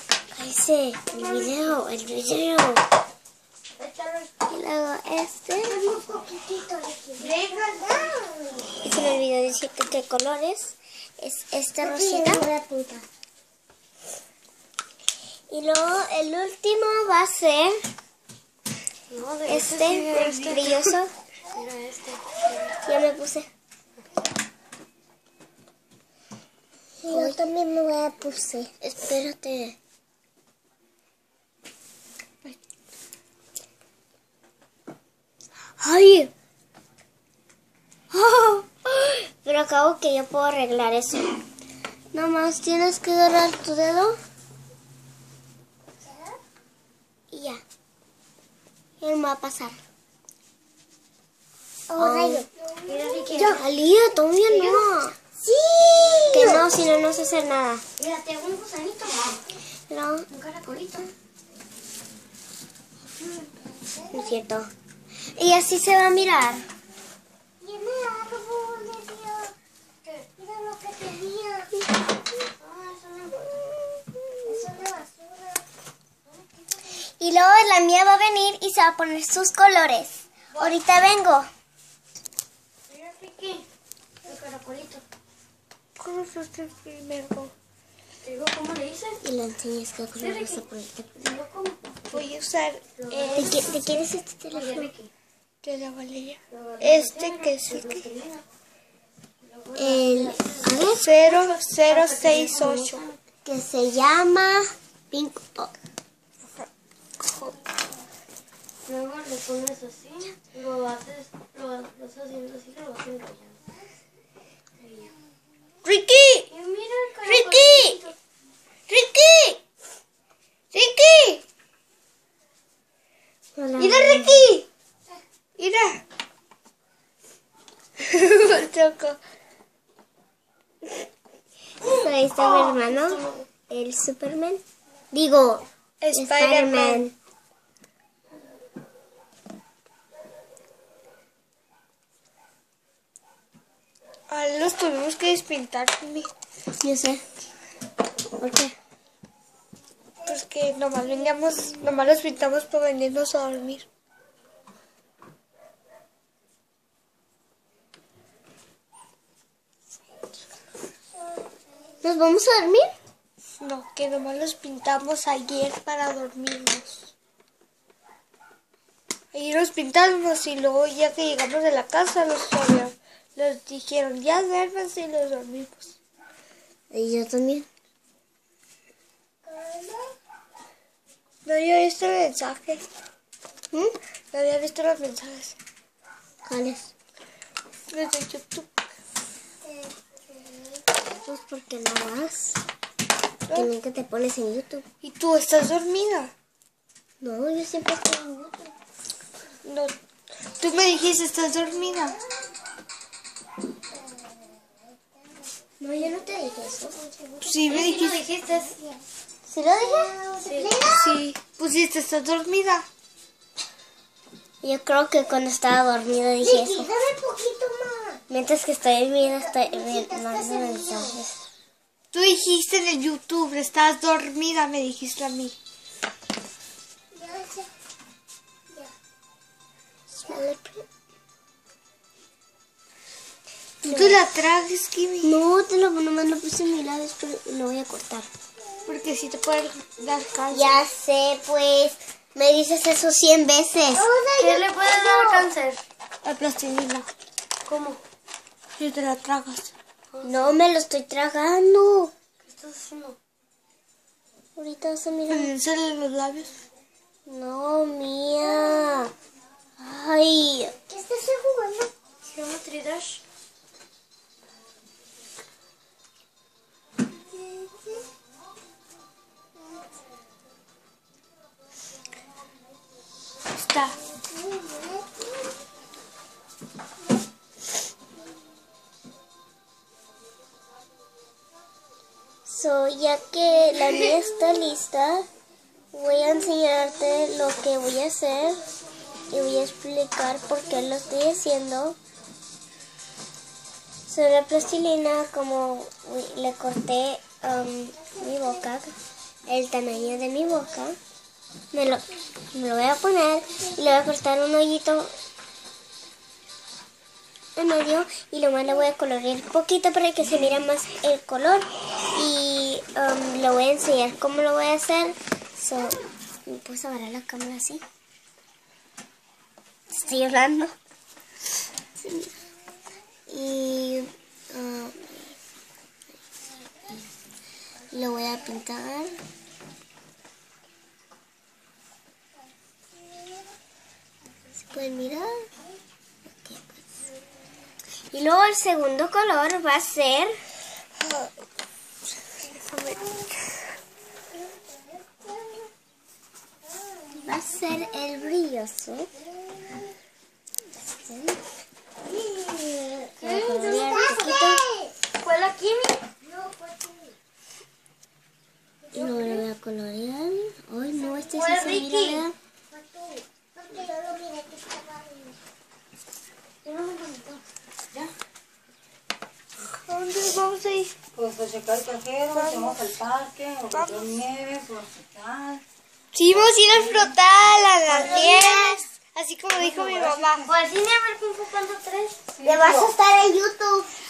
Ese, el video, el video. Y luego este. Y se me olvidó decir que qué colores. Es esta rosita. Y luego el último va a ser este, mira este. brilloso. Este. Ya me puse. Yo también me voy a puse. Espérate. ¡Ay! ¡Ah! Pero acabo que yo puedo arreglar eso. Nomás tienes que agarrar tu dedo y ya. Y no va a pasar. Ahora yo. Mira, Ricky. Yo, Alía, todavía no. ¡Sí! Que no, si no, no sé hacer nada. Mira, te hago un gusanito. No, Un caracolito. no es cierto. Y así se va a mirar. Olivia. Mira lo que tenía. Ah. Y luego la mía va a venir y se va a poner sus colores. Ahorita vengo. Mira, Ricky. El caracolito. ¿Cómo fue primero? Te digo cómo le hice. Y le enseñas qué color vas a poner. Te digo cómo. Voy a usar ¿Te, qui- te quieres este teléfono? De la Valeria. Este que es el que-. El, a ver, 0068. que se llama Pink Pop. Luego le pones así, lo haces, lo vas haciendo así, lo vas enrollando. ¡Ricky! ¡Ricky! ¡Ricky! ¡Ricky! ¡Mira, Ricky! ¡Mira! Choco. Ahí está mi hermano, el Superman. Digo, Spider-Man. Spider-Man. Ahora los tuvimos que despintar, Mimi, Yo sé. ¿Por qué? porque nomás veníamos, nomás los pintamos para venirnos a dormir. ¿Nos vamos a dormir? No, que nomás los pintamos ayer para dormirnos. Ayer los pintamos y luego ya que llegamos de la casa los, había- los dijeron, ya duérmanse y los dormimos. Y yo también. No había visto el mensaje. ¿Mm? No había visto los mensajes ¿Cuáles? desde YouTube. Pues porque no vas. Que nunca te pones en YouTube. ¿Y tú estás dormida? No, yo siempre estoy en YouTube. No. Tú me dijiste, estás dormida. No, yo no te dije eso. Sí, me ¿Sí lo dijiste. dijiste? ¿Sí lo dije? Sí, pusiste, estás dormida. Yo creo que cuando estaba dormida dije eso. Dame poquito más. Mientras que estoy dormida, estoy mandando mensajes. Tú dijiste en el YouTube, estás dormida, me dijiste a mí. Te la tragas, Kimi. No, te lo, nomás lo puse en mi lado, pero lo voy a cortar. Porque si te puede dar cáncer. Ya sé, pues. Me dices eso 100 veces. ¿Qué le puede dar cáncer? La plastilina. ¿Cómo? Si te la tragas. No me lo estoy tragando. ¿Qué estás haciendo? Ahorita vas a mirar. En los labios. No, mía. Ay. ¿Qué estás jugando? ¿Se llama Tridash? Está. So, ya que la mía está lista, voy a enseñarte lo que voy a hacer y voy a explicar por qué lo estoy haciendo. Sobre la plastilina, como le corté um, mi boca, el tamaño de mi boca, me lo, me lo voy a poner y le voy a cortar un hoyito en medio y lo más le voy a colorear poquito para que se mire más el color y um, le voy a enseñar cómo lo voy a hacer so, ¿me puedes agarrar la cámara así? estoy hablando y um, lo voy a pintar ¿se pueden mirar? Pues. Y luego el segundo color va a ser va a ser el brilloso. Este. Voy a colorear un poquito ¿Fue la Kimi? y luego lo voy a colorear. Ay, no, sí mira. Porque yo lo miré que estaba ahí. ¿A dónde nos vamos a ir? Pues a checar el cajero, vamos al parque, o comprar nieve, pues a checar. Sí, vamos a ir a flotar a las 10. Así como dijo mi mamá. ¿O al cine a ver Kung Fu Panda 3? Le vas a estar en YouTube.